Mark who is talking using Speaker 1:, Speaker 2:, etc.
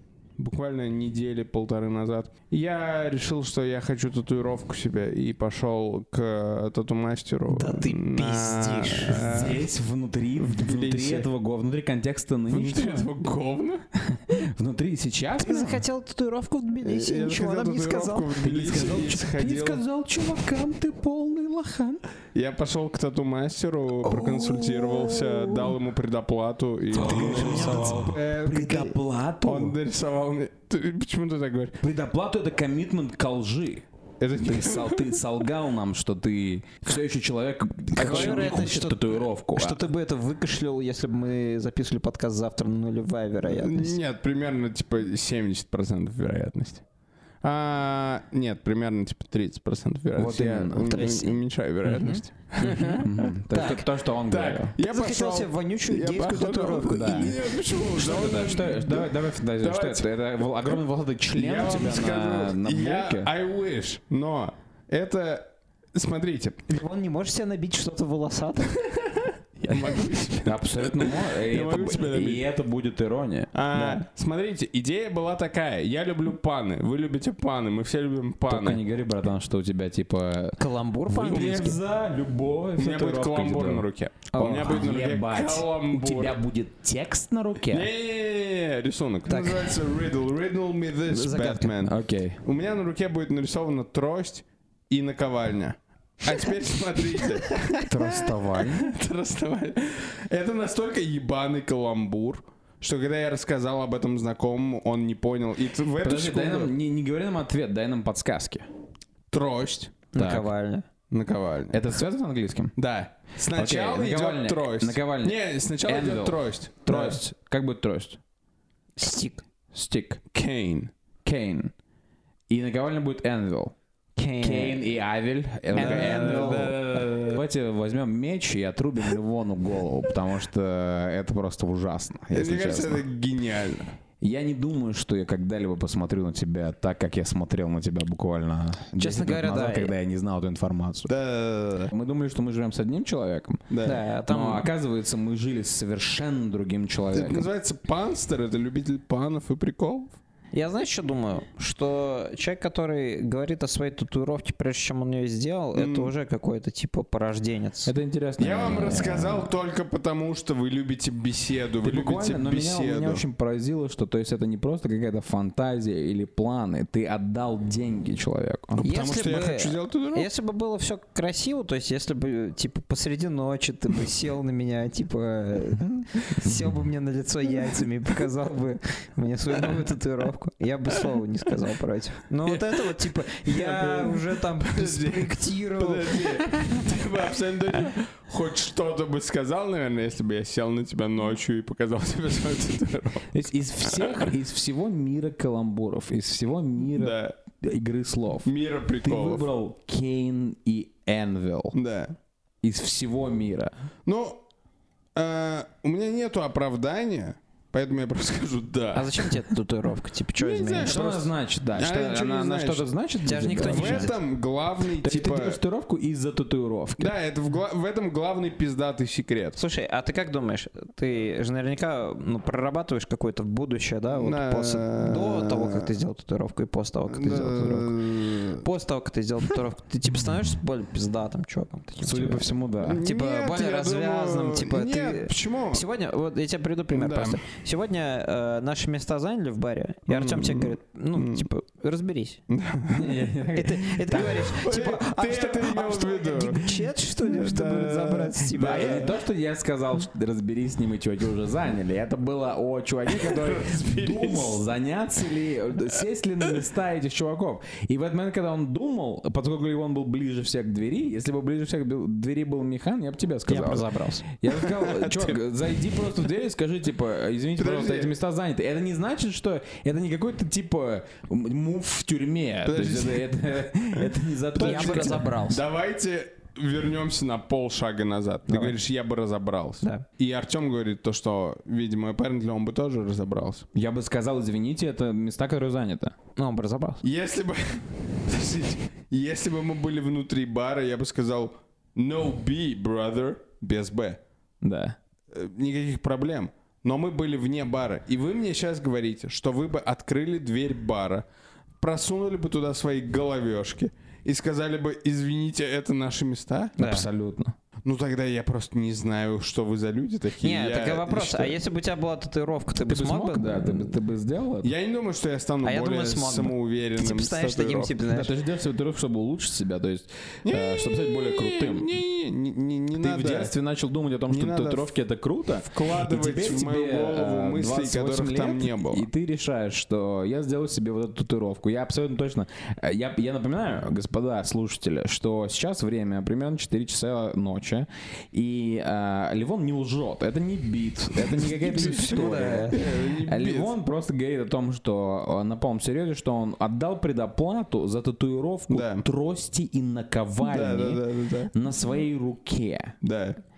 Speaker 1: буквально недели полторы назад, я решил, что я хочу татуировку себе и пошел к э, тату-мастеру.
Speaker 2: Да ты
Speaker 1: на-
Speaker 2: пиздишь.
Speaker 1: э,
Speaker 3: Здесь, внутри, в- внутри
Speaker 1: лесе.
Speaker 3: этого го- внутри контекста
Speaker 1: Внутри
Speaker 3: нынешнего,
Speaker 1: этого говна.
Speaker 3: внутри сейчас.
Speaker 2: Ты захотел татуировку в Тбилиси,
Speaker 1: Я
Speaker 2: ничего
Speaker 1: захотел
Speaker 2: нам не
Speaker 1: татуировку
Speaker 2: сказал.
Speaker 1: в
Speaker 3: Ты не
Speaker 1: Тбилиси
Speaker 3: сказал,
Speaker 1: и
Speaker 3: чё- ты не
Speaker 1: сходил.
Speaker 3: сказал чувакам, ты полный лохан.
Speaker 1: Я пошел к тату-мастеру, проконсультировался, дал ему предоплату и Э, Он
Speaker 3: Предоплату?
Speaker 1: нарисовал мне. Ты- Почему ты так говоришь?
Speaker 3: Предоплату это коммитмент ко лжи.
Speaker 1: Это не
Speaker 3: Ты, сол- ты солгал нам, что ты все еще человек,
Speaker 2: какая
Speaker 3: который
Speaker 2: вероятность,
Speaker 3: хочет
Speaker 2: что-
Speaker 3: татуировку.
Speaker 2: Что
Speaker 3: а?
Speaker 2: ты бы это выкашлял, если бы мы записывали подкаст завтра, ну нулевая вероятность.
Speaker 1: Нет, примерно типа 70% вероятности. А, нет, примерно типа 30% вероятности.
Speaker 3: Вот именно,
Speaker 1: я ум-
Speaker 2: тряси.
Speaker 1: уменьшаю вероятность.
Speaker 3: Мгм. То есть
Speaker 2: Так.
Speaker 3: это то, что он говорил.
Speaker 1: Так, я
Speaker 2: захотел
Speaker 1: пошел.
Speaker 2: себе вонючую гейскую
Speaker 1: пошел-
Speaker 2: татуировку.
Speaker 3: Да.
Speaker 1: Нет, почему?
Speaker 3: ну Что
Speaker 1: Довольно-
Speaker 3: это? Что это? Давай, давай фантазируй. Что
Speaker 1: Давайте.
Speaker 3: это? Это вол- огромный волосатый член
Speaker 1: Я
Speaker 3: у
Speaker 1: вам
Speaker 3: тебя на,
Speaker 1: скажу,
Speaker 3: на
Speaker 1: я
Speaker 3: булке?
Speaker 1: I wish, но это... Смотрите,
Speaker 2: Он не может себе набить что-то волосатое.
Speaker 1: я могу себе
Speaker 3: Абсолютно. мо- И
Speaker 1: могу
Speaker 3: это бу-
Speaker 1: тебя
Speaker 3: и
Speaker 1: добить.
Speaker 3: это будет ирония.
Speaker 1: А, Смотрите, идея была такая. Я люблю паны, вы любите паны, мы все любим
Speaker 3: Только не
Speaker 1: паны.
Speaker 3: говори, братан, что у тебя типа...
Speaker 2: Каламбур
Speaker 3: «Выпьем
Speaker 2: по-английски.
Speaker 3: за любовь.
Speaker 1: У меня будет каламбур на руке. У меня будет на руке
Speaker 3: У
Speaker 1: каламбур.
Speaker 3: тебя будет текст на руке? Э,
Speaker 1: Не-не-не, рисунок.
Speaker 2: Э, Так.
Speaker 1: Называется riddle. Riddle me this,
Speaker 2: Загадка.
Speaker 1: Batman.
Speaker 3: Окей.
Speaker 1: У меня на руке будет нарисована трость и наковальня. А теперь смотрите.
Speaker 3: Трастоваль.
Speaker 1: Это расставание. Это настолько ебаный каламбур, что когда я рассказал об этом знакомому, он не понял. И т- в эту
Speaker 3: Подожди, дай
Speaker 1: секунду
Speaker 3: нам, не, не говори нам ответ, дай нам подсказки.
Speaker 1: трость,
Speaker 2: Наковальня.
Speaker 1: наковальня.
Speaker 3: Это связано с английским?
Speaker 1: Да. Сначала
Speaker 3: Окей,
Speaker 1: идет
Speaker 3: наковальня.
Speaker 1: трость.
Speaker 3: Наковальня.
Speaker 1: Не, сначала идет
Speaker 3: Anvil.
Speaker 1: трость.
Speaker 3: Трость. Как будет трость?
Speaker 2: Стик.
Speaker 3: Стик.
Speaker 1: Кейн.
Speaker 3: Кейн. И наковальня будет Энвил. Кейн и Авель.
Speaker 2: Энвил.
Speaker 3: Энвил. Давайте возьмем меч и отрубим Ливону голову, потому что это просто ужасно, если
Speaker 1: Мне кажется,
Speaker 3: честно.
Speaker 1: это гениально.
Speaker 3: Я не думаю, что я когда-либо посмотрю на тебя так, как я смотрел на тебя буквально 10
Speaker 2: Честно
Speaker 3: лет
Speaker 2: говоря,
Speaker 3: назад,
Speaker 2: да.
Speaker 3: когда я не знал эту информацию.
Speaker 1: Да,
Speaker 3: Мы думали, что мы живем с одним человеком,
Speaker 1: да.
Speaker 2: Да,
Speaker 3: но
Speaker 2: там...
Speaker 3: оказывается, мы жили с совершенно другим
Speaker 1: Это
Speaker 3: человеком.
Speaker 1: называется панстер, это любитель панов и приколов.
Speaker 2: Я знаешь, что думаю? Что человек, который говорит о своей татуировке, прежде чем он ее сделал, это уже какой-то типа порожденец.
Speaker 3: Это интересно. Э,
Speaker 1: Я вам рассказал только потому, что вы любите беседу, вы
Speaker 3: Ты
Speaker 1: любите
Speaker 3: буквально, но меня,
Speaker 1: беседу.
Speaker 3: меня очень поразило, что то есть это не просто какая-то фантазия или планы, ты отдал деньги человеку.
Speaker 1: Потому что я хочу сделать татуировку.
Speaker 2: Если бы было все красиво, то есть если бы, типа, посреди ночи ты бы сел на меня, типа, сел бы мне на лицо яйцами и показал бы мне свою новую татуировку, я бы слова не сказал против. Но вот это вот, типа, я уже там
Speaker 1: Подожди.
Speaker 2: спроектировал.
Speaker 1: Подожди, ты бы абсолютно точно хоть что-то бы сказал, наверное, если бы я сел на тебя ночью и показал тебе свою татуировку.
Speaker 3: То есть из всех, из всего мира каламбуров, из всего мира
Speaker 1: Да,
Speaker 3: игры слов,
Speaker 1: мира
Speaker 3: ты
Speaker 1: приколов.
Speaker 3: выбрал Кейн и Энвил
Speaker 1: Да.
Speaker 3: из всего мира.
Speaker 1: Ну, э, у меня нету оправдания, поэтому я просто скажу
Speaker 2: А
Speaker 1: да.
Speaker 2: зачем тебе эта татуировка? Типа, что
Speaker 1: Ну, не
Speaker 2: изменишь?
Speaker 1: знаю,
Speaker 3: Что она
Speaker 1: Просто-
Speaker 3: значит, да?
Speaker 1: Она
Speaker 3: Что,
Speaker 1: ничего не
Speaker 3: она, она
Speaker 1: значит.
Speaker 3: что-то значит? для
Speaker 2: Тебя же никто
Speaker 3: тебя?
Speaker 2: не
Speaker 1: В
Speaker 2: видит.
Speaker 1: этом главный,
Speaker 3: То есть ты
Speaker 1: типа...
Speaker 3: делаешь татуировку из-за татуировки.
Speaker 1: Да, это в, гла- в этом главный пиздатый секрет.
Speaker 2: Слушай, а ты как думаешь, ты же наверняка ну, прорабатываешь какое-то будущее, да, вот
Speaker 1: Да.
Speaker 2: после, до того, как ты сделал татуировку и после того, как ты сделал татуировку? После того, как ты сделал татуировку, ты типа становишься более пиздатым чуваком. таким,
Speaker 3: Судя
Speaker 2: типа.
Speaker 3: по всему, да.
Speaker 2: Типа,
Speaker 1: Э, Нет,
Speaker 2: более
Speaker 1: я
Speaker 2: развязным,
Speaker 1: думаю,
Speaker 2: типа, ты-
Speaker 1: Нет, почему?
Speaker 2: Сегодня, вот я тебе приведу пример
Speaker 1: Да.
Speaker 2: просто. Сегодня э, наши места заняли в баре, и Артем тебе говорит, ну, типа, разберись. И ты, и ты говоришь, типа, а
Speaker 1: ты
Speaker 2: что,
Speaker 1: это имел
Speaker 2: а
Speaker 1: в
Speaker 2: что, я
Speaker 1: виду?»
Speaker 2: гигчет, что ли, чтобы
Speaker 1: Да.
Speaker 2: разобраться с тебя?
Speaker 3: Да, и не то, что я сказал, что разберись с ним, и чуваки уже заняли. Это было о чуваке, который думал, заняться ли, сесть ли на места этих чуваков. И в этот момент, когда он думал, поскольку он был ближе всех к двери, если бы ближе всех к двери был Михан, я бы тебе
Speaker 2: Я бы
Speaker 3: сказал.
Speaker 2: разобрался.
Speaker 3: Я бы
Speaker 2: А
Speaker 3: сказал, чувак, зайди просто в дверь и скажи, типа, извините,
Speaker 1: Подожди.
Speaker 3: пожалуйста, эти места заняты. Это не значит, что это не какой-то, типа, м- мув в тюрьме. То есть
Speaker 1: Подожди.
Speaker 3: это, это- это не заточка.
Speaker 2: Я бы разобрался.
Speaker 1: Давайте вернемся на полшага назад. Ты говоришь, я бы разобрался.
Speaker 2: Да.
Speaker 1: И Артем говорит то, что, видимо, apparently он бы тоже разобрался.
Speaker 3: Я бы сказал, извините, это места, которые заняты.
Speaker 2: Ну, он бы разобрался.
Speaker 1: Если бы... Подождите. Если бы мы были внутри бара, я бы сказал no B, brother, без Б.
Speaker 3: Да.
Speaker 1: Э, Никаких проблем. но мы были вне бара. И вы мне сейчас говорите, что вы бы открыли дверь бара, просунули бы туда свои головешки и сказали бы, извините, это наши места?
Speaker 2: Да.
Speaker 3: Абсолютно.
Speaker 1: Ну тогда я просто не знаю, что вы за люди такие.
Speaker 2: Не,
Speaker 1: Я-
Speaker 2: такой вопрос.
Speaker 1: что-
Speaker 2: А если бы у тебя была татуировка, ты, бы
Speaker 3: Ты бы
Speaker 2: смог бы?
Speaker 3: Да, ты бы, ты бы сделал это?
Speaker 1: Я не думаю, что я стану
Speaker 2: А я
Speaker 1: более
Speaker 2: думаю, смог бы.
Speaker 1: самоуверенным.
Speaker 2: Ты типа
Speaker 1: с
Speaker 2: станешь таким,
Speaker 1: татуировкой.
Speaker 2: типа,
Speaker 3: Да,
Speaker 2: знаешь,
Speaker 3: ты же делаешь татуировку, чтобы улучшить себя, то есть, э, чтобы стать более крутым.
Speaker 1: Не, не, не, не
Speaker 3: Ты
Speaker 1: надо.
Speaker 3: в детстве начал думать о том,
Speaker 1: Не
Speaker 3: что
Speaker 1: надо
Speaker 3: татуировки это круто.
Speaker 1: вкладывать
Speaker 3: и теперь
Speaker 1: в мою
Speaker 3: тебе,
Speaker 1: голову
Speaker 3: э,
Speaker 1: мысли,
Speaker 3: 28
Speaker 1: которых там
Speaker 3: лет,
Speaker 1: не было.
Speaker 3: И ты решаешь, что я сделаю себе вот эту татуировку. Я абсолютно точно... э, Я, я напоминаю, господа слушатели, что сейчас время примерно 4 часа ночи, и э, Левон не лжет. Это не бит, это не какая-то история. А Левон просто говорит о том, что э, на полном серьезе, что он отдал предоплату за татуировку
Speaker 1: Да.
Speaker 3: трости и наковальни
Speaker 1: Да, да, да, да,
Speaker 3: на своей руке.
Speaker 1: да.